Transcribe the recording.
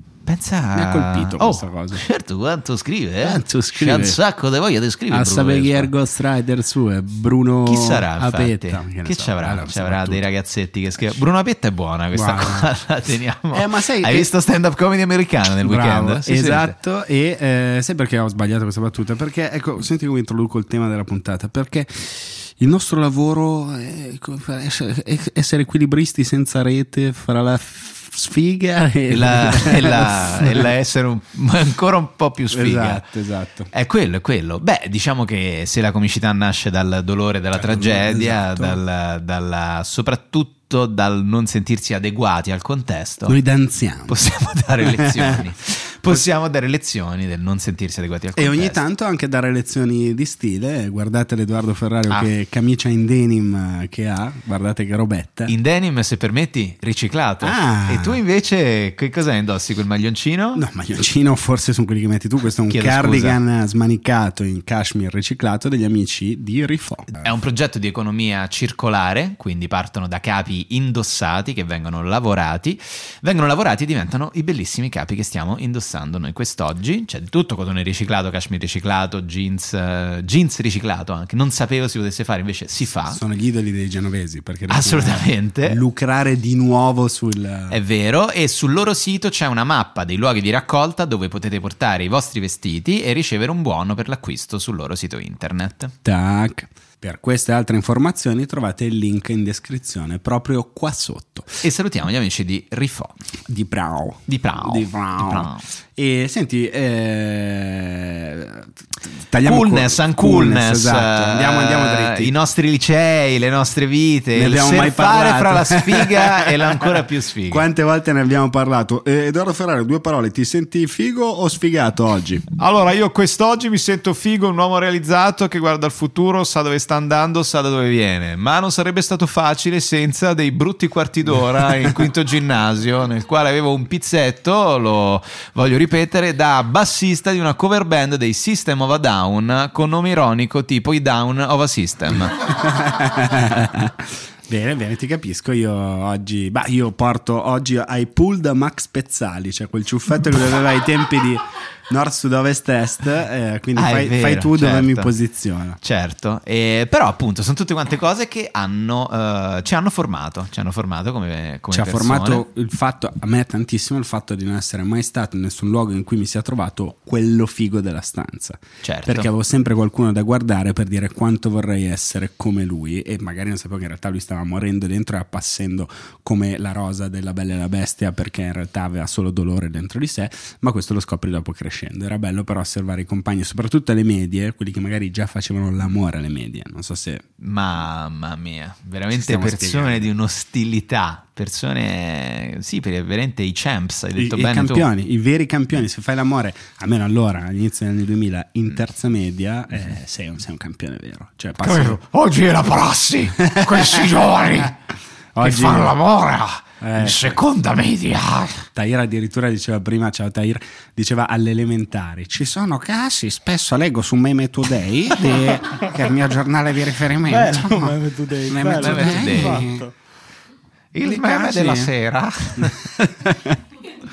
Pensa Mi ha colpito Oh, questa cosa. Certo, quanto scrive, eh? Quanto scrive. Ah, C'è un sacco di voglia di scrivere. A Bruno sapere chi Vespa. è il Ghost Rider su è Bruno Chi sarà infatti? Apetta. ne Chi so, ci avrà? allora, ci avrà dei soprattutto. ragazzetti che scrivono. Bruno Apetta è buona questa Guarda. qua, la teniamo. Eh, ma sai Hai che- visto stand up comedy americano nel Bravo, weekend? Sì, sì, esatto. E eh, sai perché ho sbagliato questa battuta? Perché, ecco, senti come introduco il tema della puntata. Perché il nostro lavoro è co- essere essere equilibristi senza rete fra la f- sfiga e, E la, e la- e la essere un- ancora un po' più sfiga. Esatto, esatto. È quello, è quello. Beh, diciamo che se la comicità nasce dal dolore, dalla tragedia, esatto. dal- dalla- soprattutto dal non sentirsi adeguati al contesto, Noi danziamo. possiamo dare lezioni. Possiamo dare lezioni del non sentirsi adeguati al E contesto. ogni tanto anche dare lezioni di stile. Guardate l'Edoardo Ferrario Ah. che camicia in denim eh, che ha, guardate che robetta. In denim, se permetti, riciclato. Ah. E tu invece, che cosa indossi? Quel maglioncino? No, maglioncino forse sono quelli che metti tu, questo è un Chiedo cardigan eh, smanicato in cashmere riciclato degli amici di Rifo. È un progetto di economia circolare, quindi partono da capi indossati che vengono lavorati, vengono lavorati e diventano i bellissimi capi che stiamo indossando noi quest'oggi. C'è di tutto, cotone riciclato, cashmere riciclato, jeans, eh, jeans riciclato anche. Non sapevo si potesse fare, invece si fa. Sono gli idoli dei genovesi perché riescono Ah. Assolutamente. Eh. a lucrare di nuovo sul... È vero, e sul loro sito c'è una mappa dei luoghi di raccolta dove potete portare i vostri vestiti e ricevere un buono per l'acquisto sul loro sito internet. Tac. Per queste altre informazioni trovate il link in descrizione proprio qua sotto. E salutiamo gli amici di Rifo. Di Prao. Di Prao. Di Prao. Di Prao. E senti, eh, tagliamo Coolness, co- uncoolness, esatto. Andiamo, andiamo eh, dritti. I nostri licei, le nostre vite, ne il abbiamo mai surfare parlato. fra la sfiga e l'ancora più sfiga. Quante volte ne abbiamo parlato? Eh, Edoardo Ferrari, due parole, ti senti figo o sfigato oggi? Allora, io quest'oggi mi sento figo, un uomo realizzato che guarda al futuro, sa dove sta andando, sa da dove viene. Ma non sarebbe stato facile senza dei brutti quarti d'ora in quinto ginnasio, nel quale avevo un pizzetto, lo voglio ripetere, da bassista di una cover band dei System of a Down, con nome ironico tipo i Down of a System. bene, bene, ti capisco. Io oggi, bah, io porto oggi ai pool da Max Pezzali, cioè quel ciuffetto che aveva ai tempi di Nord, Sud, Ovest, Est. eh, quindi Ah, è fai, vero, fai tu dove certo. mi posiziono. Certo, e- però appunto sono tutte quante cose che hanno, eh, ci hanno formato, ci hanno formato come, come Ci ha persone. formato il fatto, a me tantissimo, il fatto di non essere mai stato in nessun luogo in cui mi sia trovato quello figo della stanza. Certo. Perché avevo sempre qualcuno da guardare per dire quanto vorrei essere come lui e magari non sapevo che in realtà lui stava morendo dentro e appassendo come la rosa della Bella e la Bestia perché in realtà aveva solo dolore dentro di sé, ma questo lo scopri dopo che crescendo. Era bello però osservare i compagni, soprattutto alle medie, quelli che magari già facevano l'amore alle medie. Non so se Mamma mia, Ci veramente stiamo persone spiegando. di un'ostilità, persone, sì, per- veramente i champs, hai I, detto i bene tu. campioni, i veri campioni, se fai l'amore, almeno allora, all'inizio degli anni 2000, Mm. in terza media, eh, sei, un, sei un campione vero. Cioè, passi- Oggi è la prassi, questi giovani Eh, Oggi- fanno l'amore in Eh. seconda media. Tahir addirittura diceva prima, ciao Tahir, diceva all'elementare, ci sono casi, spesso leggo su Meme Today, de- che è il mio giornale di riferimento. Bello, Meme Today, Meme bello, Meme Today. Today. Fatto. Il Dei meme casi. della sera.